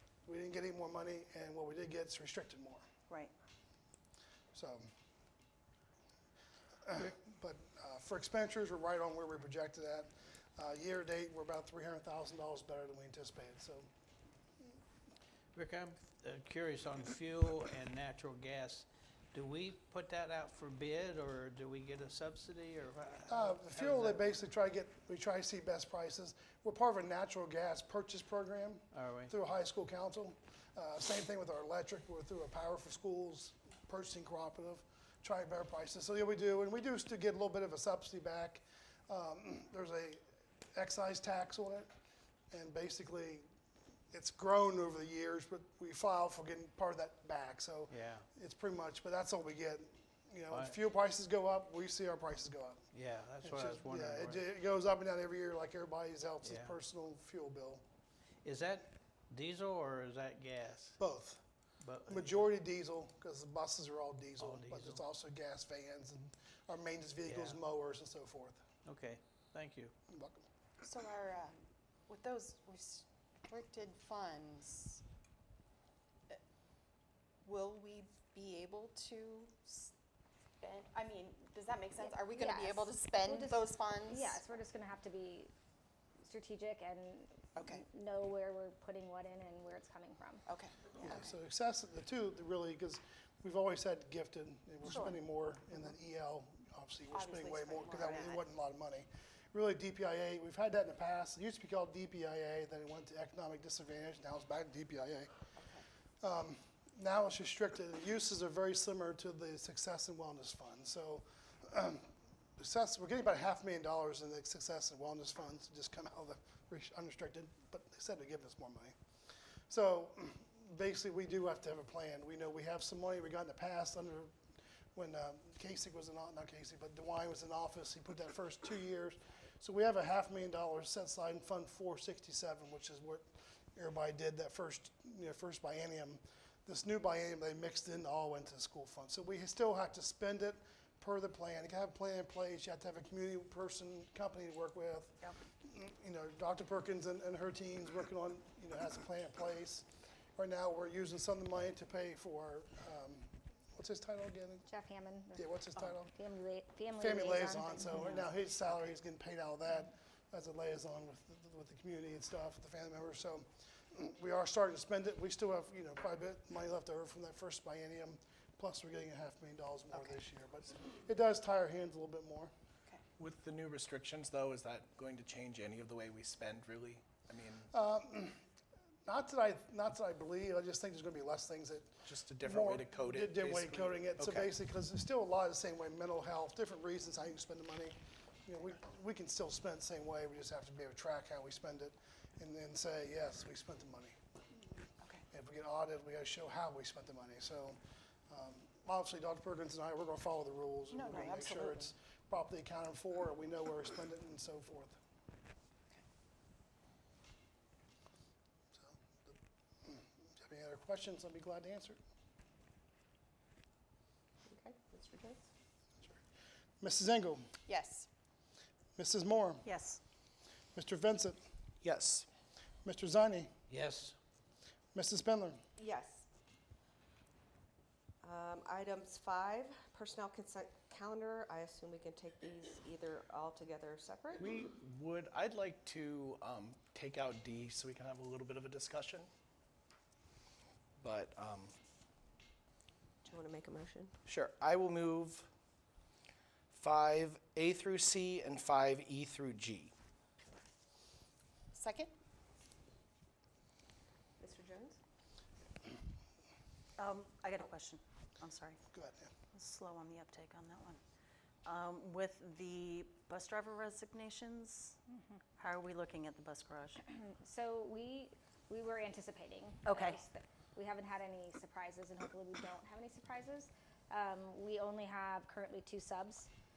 we didn't get any more money, and what we did get is restricted more, Right. so. But uh, for expenditures, we're right on where we projected at. Uh, Year-to-date, we're about $300,000 better than we anticipated, so Rick, I'm uh, curious on fuel and natural gas. Do we put that out for bid, or do we get a subsidy, or? how- Uh, how The does fuel, they that- basically try to get, we try to see best prices. We're part of a natural gas purchase program. Are we? Through a high school council. Uh, Same thing with our electric, we're through a Power for Schools purchasing cooperative, trying better prices. So yeah, we do, and we do still get a little bit of a subsidy back. Um, There's a excise tax on it, and basically, it's grown over the years, but we file for getting part of that back, so. Yeah. It's pretty much, but that's all we get. You know, if Right. fuel prices go up, we see our prices go up. Yeah, that's It's what I was just- Yeah, wondering. it, where- ju- it goes up and down every year like everybody's else's Yeah. personal fuel bill. Is that diesel or is that gas? Both. But- Majority diesel, because the buses are all diesel, All but it's diesel. also gas vans and our maintenance vehicles, Yeah. mowers and so forth. Okay, thank you. You're welcome. So our, uh, with those restricted funds, uh, will we be able to spend, I mean, does that make sense? Are we gonna be able to Yes. spend We'll just- those funds? Yes, we're just gonna have to be strategic and Okay. know where we're putting what in and where it's coming from. Okay, Yeah, so excess, the two, that really, because we've always had gifted, and we're Sure. spending more, and then EL, obviously, we're spending Obviously way spending more, because more that on it that. wasn't a lot of money. Really, DPIA, we've had that in the past, it used to be called DPIA, then it went to economic disadvantage, now it's back to DPIA. Um, Now it's restricted, the uses are very similar to the Success and Wellness Fund, so um, success, we're getting about half a million dollars in the Success and Wellness Funds, just come out of the res- unrestricted, but they said they're giving us more money. So basically, we do have to have a plan. We know we have some money we got in the past under, when um, Kasich was in, o- not Kasich, but DeWine was in office, he put that first two years. So we have a half million dollars set aside in Fund 467, which is what everybody did that first, you know, first biennium. This new biennium, they mixed in, all went to the school fund. So we still have to spend it per the plan. You gotta have a plan in place, you have to have a community person, company to work with Yep. you know, Dr. Perkins and, and her team's working on, you know, has a plan in place. Right now, we're using some of the money to pay for, um, what's his title again? Jeff Hammond, Yeah, the what's his title? family la- family Family liaison, liaison. so right now his salary is getting paid out of that as a liaison with, the- with the community and stuff, with the family members, so we are starting to spend it. We still have, you know, quite a bit of money left over from that first biennium, plus we're getting a half million dollars more this year, but it does tie our hands a little bit more. okay. With the new restrictions, though, is that going to change any of the way we spend, really? I mean, Uh, Not that I, not that I believe, I just think there's gonna be less things that just a different way more to code di- it? Different way of basically? coding it, so Okay. basically, because it's still a lot of the same way, mental health, different reasons how you spend the money. You know, we, we can still spend the same way, we just have to be able to track how we spend it and then say, yes, we spent the money. Okay. If we get audited, we gotta show how we spent the money, so, um, obviously, Dr. Perkins and I, we're gonna follow the rules. and No, we're no, gonna make sure absolutely. it's properly accounted for, and we know where we spend it and so forth. So, the- if you have any other questions, I'd be glad to answer. Okay, Mr. Jones? Mrs. Engel? Yes. Mrs. Moore? Yes. Mr. Vincent? Yes. Mr. Zani? Yes, Mrs. Spindler? Yes. Um, Items five, personnel consent calendar. I assume we can take these either all together or separate? We would, I'd like to um, take out D so we can have a little bit of a discussion. But, um, Do you want to make a motion? sure, I will move 5A through C and 5E through G. Second? Mr. Jones? Um, I got a question. I'm sorry. Go ahead, Ann. I was slow on the uptake on that one. Um, with the bus driver resignations, how are we looking at the bus garage? So we, we were anticipating. Okay. those, but We haven't had any surprises and hopefully we don't have any surprises. Um, we only have currently two subs.